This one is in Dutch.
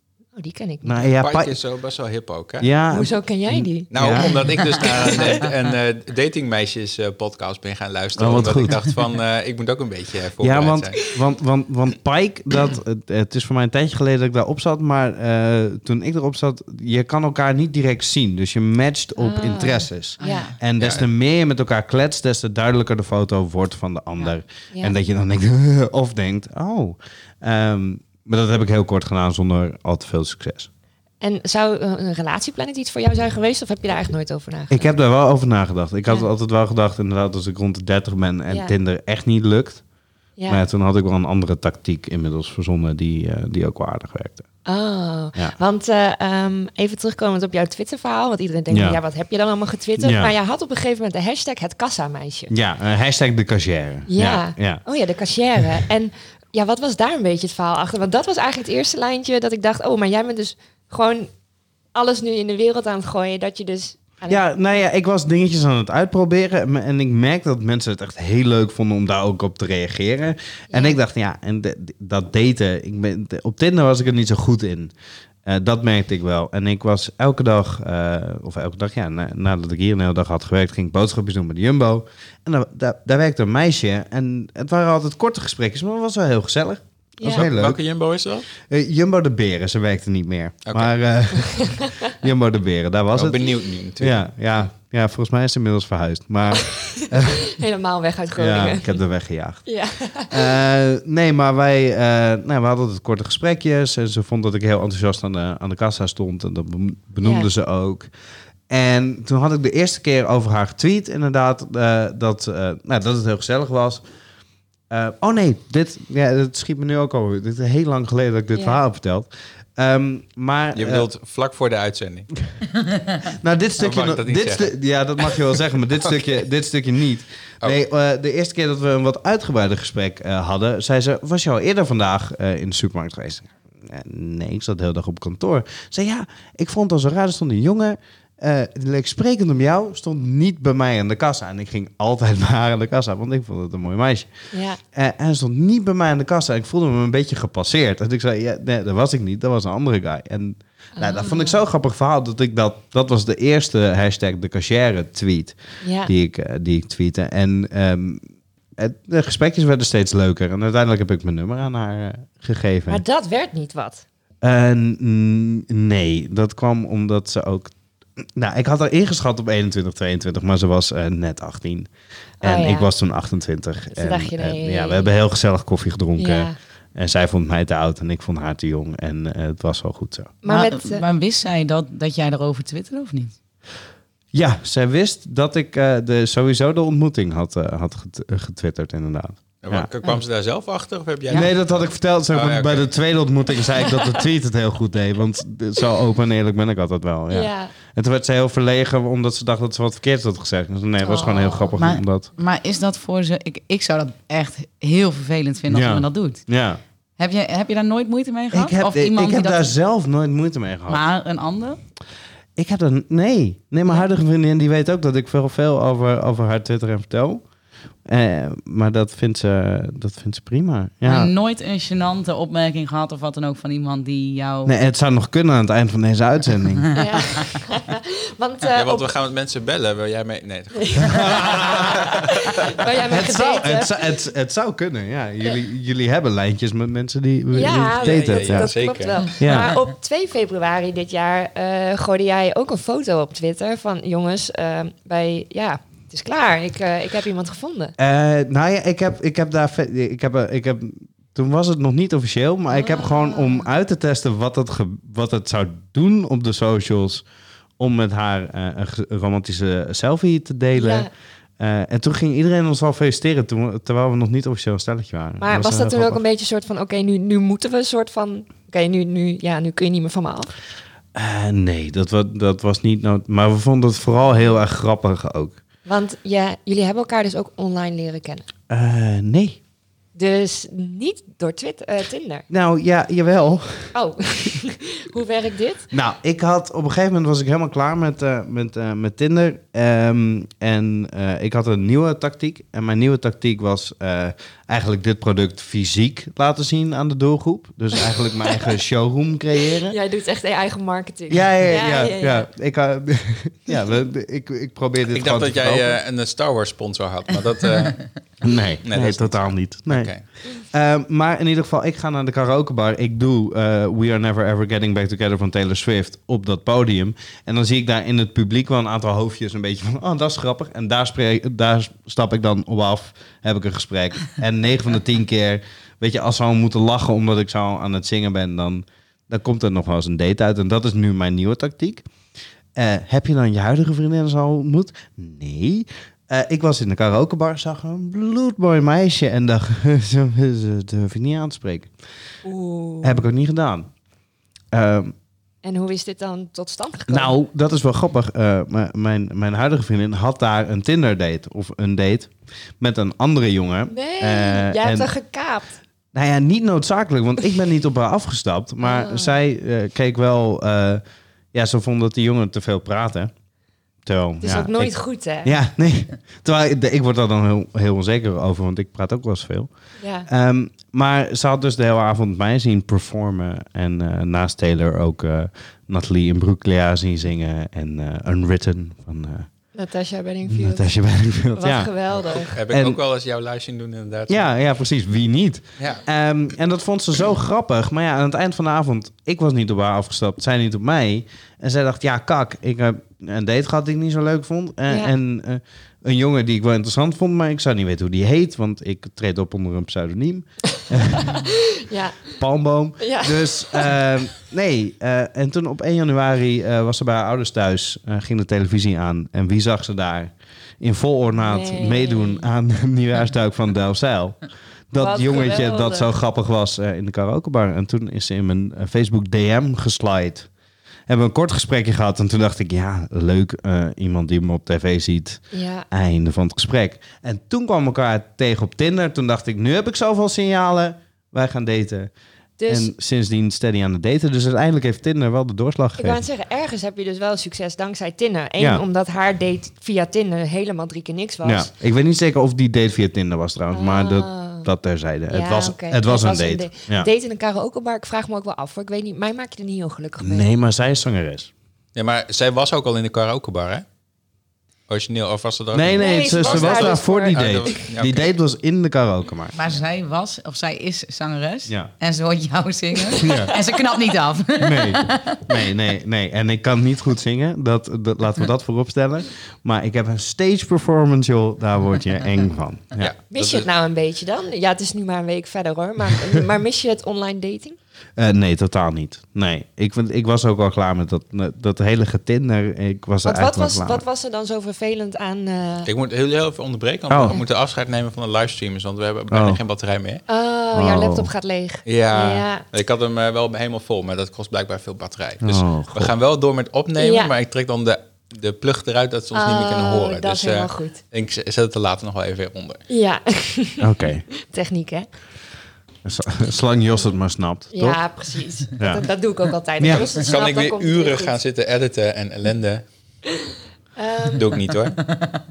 Oh, die ken ik niet. Nou ja, Pike is zo best wel hip ook, hè? Ja, Hoezo ken jij die? Nou, Ja. omdat ik dus naar een, een eh, datingmeisjes eh, podcast ben gaan luisteren. Oh, wat omdat goed. ik dacht van, eh, ik moet ook een beetje eh, ja voorbereid want, zijn. want, want, want Pike, dat, het, het is voor mij een tijdje geleden dat ik daarop zat. Maar eh, toen ik erop zat, je kan elkaar niet direct zien. Dus je matcht op Ah. interesses. Ja, En des Ja. te meer je met elkaar kletst, des te duidelijker de foto wordt van de ander. ja. En dat je dan denkt, of denkt, oh. Ehm, maar dat heb ik heel kort gedaan zonder al te veel succes. En zou eh, een relatieplanet iets voor jou zijn geweest? Of heb je daar echt nooit over nagedacht? Ik heb daar wel over nagedacht. Ik had Ja. altijd wel gedacht, inderdaad, als ik rond de 30 ben en Ja. Tinder echt niet lukt. Ja. Maar toen had ik wel een andere tactiek inmiddels verzonnen die, eh, die ook wel aardig werkte. Oh, Ja. want eh, ehm, even terugkomend op jouw Twitter-verhaal. Want iedereen denkt, Ja. wat heb je dan allemaal getwitterd? Ja. Maar jij had op een gegeven moment de hashtag het kassameisje. Ja, eh, hashtag de cashier. Ja. ja. Oh ja, de kassière. en ja, wat was daar een beetje het verhaal achter? Want dat was eigenlijk het eerste lijntje dat ik dacht... oh, maar jij bent dus gewoon alles nu in de wereld aan het gooien... dat je dus... Ja, nou ja, ik was dingetjes aan het uitproberen. en- ik merkte dat mensen het echt heel leuk vonden om daar ook op te reageren. En Ja. ik dacht, ja, en de- dat daten. Ik ben, op Tinder was ik er niet zo goed in. Eh, dat merkte ik wel. En ik was elke dag, eh, of elke dag, ja, na- nadat ik hier een hele dag had gewerkt, ging ik boodschapjes doen met de Jumbo. En daar, daar, daar werkte een meisje. En het waren altijd korte gesprekjes, maar het was wel heel gezellig. Dat was Ja. heel leuk. Welke Jumbo is dat? Eh, Jumbo de Beren, ze werkte niet meer. Oké. Maar eh, Jumbo de Beren, daar was Wel het. benieuwd nu natuurlijk. Ja, ja, ja, volgens mij is ze inmiddels verhuisd. Maar Helemaal weg uit ja, Groningen. ik heb er weggejaagd. Ja. Eh, nee, maar wij eh, nou, we hadden altijd korte gesprekjes. En ze vond dat ik heel enthousiast aan de, aan de kassa stond. En dat be- benoemde Ja. ze ook. En toen had ik de eerste keer over haar getweet, inderdaad, eh, dat, eh, nou, dat het heel gezellig was. Eh, oh nee, dit, ja, dat schiet me nu ook over. Dit is heel lang geleden dat ik dit Ja. verhaal heb verteld. Ehm, maar, Je eh, bedoelt vlak voor de uitzending. nou, dit stukje... mag ik dat niet dit stu- ja, dat mag je wel zeggen, maar dit stukje, dit stukje niet. Oh. Nee, eh, de eerste keer dat we een wat uitgebreider gesprek eh, hadden... zei ze, was je al eerder vandaag eh, in de supermarkt geweest? Nee, ik zat de hele dag op kantoor. Ze zei, ja, ik vond het al zo raar. Er stond een jongen, leek sprekend om jou... stond niet bij mij aan de kassa. En ik ging altijd bij haar aan de kassa, want ik vond het een mooi meisje. Ja. Eh, en stond niet bij mij aan de kassa. Ik voelde me een beetje gepasseerd. En ik zei, ja, nee, dat was ik niet. Dat was een andere guy. En nou, dat vond ik zo'n grappig verhaal. Dat, ik dat, dat was de eerste hashtag de cashier tweet Ja. die, ik, eh, die ik tweette. En ehm, het, de gesprekjes werden steeds leuker. En uiteindelijk heb ik mijn nummer aan haar gegeven. Maar dat werd niet wat. Nee, dat kwam omdat ze ook... Nou, ik had haar ingeschat op 21, 22, maar ze was eh, net 18. En Oh, ja. ik was toen 28. toen en, dacht je, en, nee. ja, we hebben heel gezellig koffie gedronken. Ja. En zij vond mij te oud en ik vond haar te jong. En eh, het was wel goed zo. Maar, Maar, met, eh, maar wist zij dat, dat jij erover twitterde of niet? Ja, zij wist dat ik eh, de, sowieso de ontmoeting had, eh, had get- eh, getwitterd, inderdaad. En Ja. wa- Kwam ze daar zelf achter of heb jij... Nee, dat had ik verteld. Zeg, Oh, Bij de tweede ontmoeting zei ik dat de tweet het heel goed deed. Want zo open en eerlijk ben ik altijd wel. Ja. ja. En toen werd ze heel verlegen omdat ze dacht dat ze wat verkeerds had gezegd. Dus nee, het was gewoon heel Oh. grappig Maar- omdat... Maar is dat voor ze... Ik, ik zou dat echt heel vervelend vinden als Ja. iemand dat doet. Ja, Heb je, heb je daar nooit moeite mee gehad? ik heb, of ik, iemand ik heb die daar dat... zelf nooit moeite mee gehad. Maar een ander? Ik heb er... Nee. Nee, mijn huidige vriendin die weet ook dat ik veel, veel over, over haar Twitter en vertel. Eh, maar dat vindt, ze, dat vindt ze prima. Ja. Maar nooit een gênante opmerking gehad of wat dan ook van iemand die jou... Nee, het zou nog kunnen aan het eind van deze uitzending. Ja. want, eh, Ja, want op, we gaan met mensen bellen. Wil jij mee? Nee. waar jij met het, zou, het, zou, het, het zou kunnen, ja. Jullie, jullie hebben lijntjes met mensen die, Ja, gedate ja, hebben. ja, Ja, dat zeker. klopt wel. Ja. Maar op 2 februari dit jaar eh gooide jij ook een foto op Twitter van jongens, bij ja, is klaar. Ik, eh, ik heb iemand gevonden. Eh, nou ja, ik heb, ik heb daar... Ik heb, eh, ik heb, toen was het nog niet officieel, maar ik heb gewoon om uit te testen wat het, ge- wat het zou doen op de socials... om met haar een romantische selfie te delen. Ja. En toen ging iedereen ons al feliciteren, toen, terwijl we nog niet officieel een stelletje waren. Maar was dat toen ook een beetje een soort van, oké, nu, nu moeten we een soort van, oké, nu, nu, ja, nu kun je niet meer van me af. Nee, dat, was dat was niet... nood- maar we vonden het vooral heel erg grappig ook. Want ja, jullie hebben elkaar dus ook online leren kennen. Eh, nee. Dus niet door Twitter, eh, Tinder. Nou ja, jawel. Oh, hoe werkt dit? Nou, ik had op een gegeven moment was ik helemaal klaar met, eh, met, met Tinder. Ehm, en ik had een nieuwe tactiek. En mijn nieuwe tactiek was eigenlijk dit product fysiek laten zien aan de doelgroep. Dus eigenlijk mijn eigen showroom creëren. Jij doet echt je eigen marketing. Ja, ja, ja. ja, ja. Ik, eh, ja we- ik, ik probeer dit Ik dacht dat jij eh, een Star Wars sponsor had, maar dat... eh, Nee, nee, dat totaal niet. Nee. Oké. Ehm, maar in ieder geval, ik ga naar de karaokebar. Ik doe eh, We Are Never Ever Getting Back Together van Taylor Swift op dat podium. En dan zie ik daar in het publiek wel een aantal hoofdjes een beetje van... oh, dat is grappig. En daar, spreek, daar stap ik dan op af, heb ik een gesprek. En 9 van de 10 keer, weet je, als ze al moeten lachen omdat ik zo aan het zingen ben... dan, dan komt er nog wel eens een date uit. En dat is nu mijn nieuwe tactiek. Eh, heb je dan je huidige vriendin al ontmoet? Nee. Eh, ik was in de karaokebar, zag een bloedmooi meisje en dacht, ze durf ik niet aan te spreken. Oeh. Heb ik ook niet gedaan. Ehm, En hoe is dit dan tot stand gekomen? nou, dat is wel grappig. Eh, mijn, mijn huidige vriendin had daar een Tinder date of een date met een andere jongen. Nee, Eh, jij hebt en- er gekaapt. Nou ja, niet noodzakelijk, want ik ben niet op haar afgestapt. Maar Oh. zij eh, keek wel, eh, ja, ze vond dat die jongen te veel praatte. Terwijl, Het is ja, ook nooit ik- goed, hè? Ja, nee. Terwijl ik, ik word daar dan heel, heel onzeker over, want ik praat ook wel eens veel. Ja. Ehm, maar ze had dus de hele avond mij zien performen. En naast Taylor ook eh Nathalie Imbruglia zien zingen. En Unwritten van Natasha Bedingfield. Wat Ja. geweldig. Heb ik En- ook wel eens jouw zien doen inderdaad. Ja, ja, precies. Wie niet? Ja. Ehm, en dat vond ze zo grappig. Maar ja, aan het eind van de avond, ik was niet op haar afgestapt, zij niet op mij. En zij dacht, ja, kak, ik heb een date gehad die ik niet zo leuk vond. En, Ja. en eh, een jongen die ik wel interessant vond, maar ik zou niet weten hoe die heet, want ik treed op onder een pseudoniem. Ja. Palmboom. Ja. Dus ehm, nee. eh, en toen op 1 januari eh, was ze bij haar ouders thuis. eh, ging de televisie aan. En wie zag ze daar in vol ornaat Nee. meedoen aan de nieuwjaarsduik van Delfzijl? dat Wat jongetje geweldig. dat zo grappig was in de karaokebar. En toen is ze in mijn Facebook DM geslide. Hebben we een kort gesprekje gehad. En toen dacht ik, ja, leuk. eh, iemand die me op tv ziet. Ja. Einde van het gesprek. En toen kwam elkaar tegen op Tinder. Toen dacht ik, nu heb ik zoveel signalen. Wij gaan daten. Dus en sindsdien steady aan het daten. Dus uiteindelijk heeft Tinder wel de doorslag ik wou gegeven. zeggen, ergens heb je dus wel succes dankzij Tinder. Eén, Ja. omdat haar date via Tinder helemaal drie keer niks was. Ja, ik weet niet zeker of die date via Tinder was trouwens. Maar dat, Ah. Dat terzijde. het Ja, was, oké. het was een date. Ja. Date in een karaokebar, ik vraag me ook wel af. Hoor. Ik weet niet, mij maak je er niet heel gelukkig mee. Nee, maar zij is zangeres. Ja, maar zij was ook al in de karaokebar, hè? Origineel, of was het ook Nee, nee, Nee, ze, ze ze was daar dus voor die. Ah, date. dat was- ja, Die oké. date was in de karaoke maar. Maar zij was, of zij is zangeres. Ja. En ze hoort jou zingen. Ja. En ze knapt niet af. Nee, nee, nee, nee. En ik kan niet goed zingen. Dat, dat, laten we dat voorop stellen. Maar ik heb een stage performance, joh. Daar word je eng van. Ja. Ja, Mis dat je het nou een beetje dan? Ja, het is nu maar een week verder hoor. Maar, maar mis je het online dating? Eh, nee, totaal niet. Nee, ik, vind, ik was ook al klaar met dat, dat hele getinder. Ik was er wat eigenlijk was, wat was er dan zo vervelend aan... eh, Ik moet heel, heel even onderbreken, want Oh. we moeten afscheid nemen van de livestreamers, want we hebben bijna Oh. geen batterij meer. Oh, jouw Oh. laptop gaat leeg. Ja, Ja. ik had hem eh, wel helemaal vol, maar dat kost blijkbaar veel batterij. Dus Oh, we gaan wel door met opnemen, Ja. maar ik trek dan de, de plug eruit dat ze ons niet meer kunnen horen. dat dus is helemaal eh, goed. ik zet het er later nog wel even weer onder. Ja, Oké. techniek hè? Zolang Jos het maar snapt, toch? Ja, precies. Ja. Dat, dat doe ik ook altijd. Ja. Snapt, kan ik weer uren goed. gaan zitten editen en ellende. Ehm, Doe ik niet hoor.